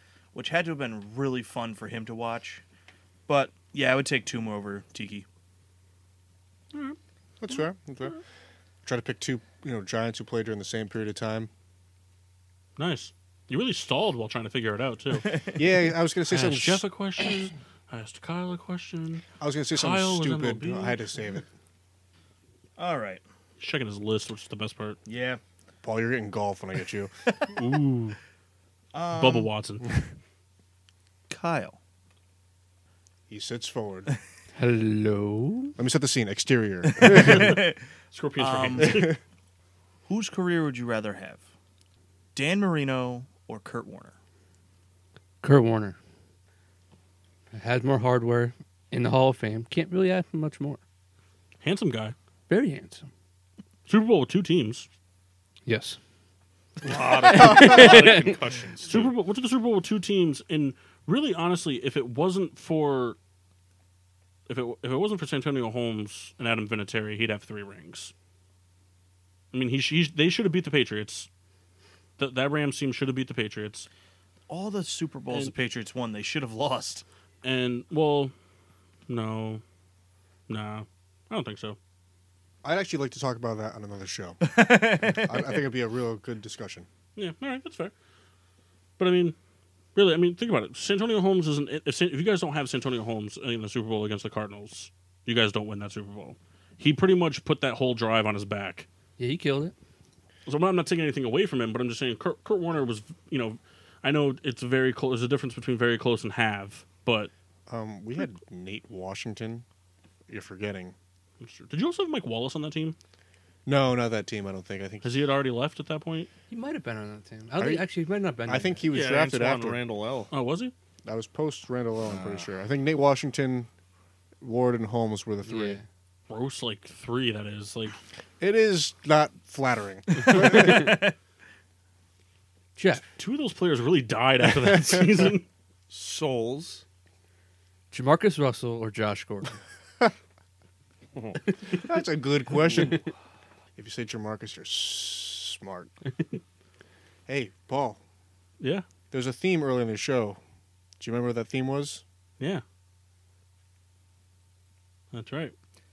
which had to have been really fun for him to watch. But yeah, I would take Toomer over Tiki. That's fair. That's fair. Try to pick two, you know, giants who played during the same period of time. Nice. You really stalled while trying to figure it out too. Yeah, I was gonna I say asked something. Jeff a question. I asked Kyle a question. I was gonna say something Kyle and stupid. MLB. I had to save it. All right. He's checking his list, which is the best part. Yeah. Paul, you're getting golf when I get you. Um, Ooh. Bubba Watson. Kyle. He sits forward. Hello? Let me set the scene. Exterior. Scorpions Um, for hands. Whose career would you rather have? Dan Marino or Kurt Warner? Kurt Warner. Has more hardware in the Hall of Fame. Can't really ask for much more. Handsome guy. Very handsome. Super Bowl with two teams. Yes. A lot of, lot of concussions. Super too. Bowl went to the Super Bowl with two teams, and really, honestly, if it wasn't for if it if it wasn't for Santonio Holmes and Adam Vinatieri, he'd have three rings. I mean, he, sh- he sh- they should have beat the Patriots. Th- that Rams team should have beat the Patriots. All the Super Bowls And- the Patriots won, they should have lost. And well, no, nah, I don't think so. I'd actually like to talk about that on another show. I, I think it'd be a real good discussion. Yeah, all right, that's fair. But I mean, really, I mean, think about it. Santonio Holmes isn't. If, San- if you guys don't have Santonio Holmes in the Super Bowl against the Cardinals, you guys don't win that Super Bowl. He pretty much put that whole drive on his back. Yeah, he killed it. So I'm not taking anything away from him, but I'm just saying Kurt, Kurt Warner was, you know, I know it's very close. There's a difference between very close and have, but Um, we had Nate Washington you're forgetting. Did you also have Mike Wallace on that team? No, not that team. I don't think. I think. Because he had already left at that point. He might have been on that team. I don't Are think, you- actually, he might not have been. I think he was yeah, drafted Antoine after. Randall L. Oh, was he? I was post Randall. Lowe, I'm pretty Ah. sure. I think Nate Washington, Ward, and Holmes were the Yeah. three. Gross, like three. That is like It is not flattering. Jeff, two of those players really died after that season. Souls. Jamarcus Russell or Josh Gordon? That's a good question. if you say Jamarcus, you're s- smart. hey, Paul. Yeah, There's a theme early in the show. Do you remember what that theme was? yeah. That's right.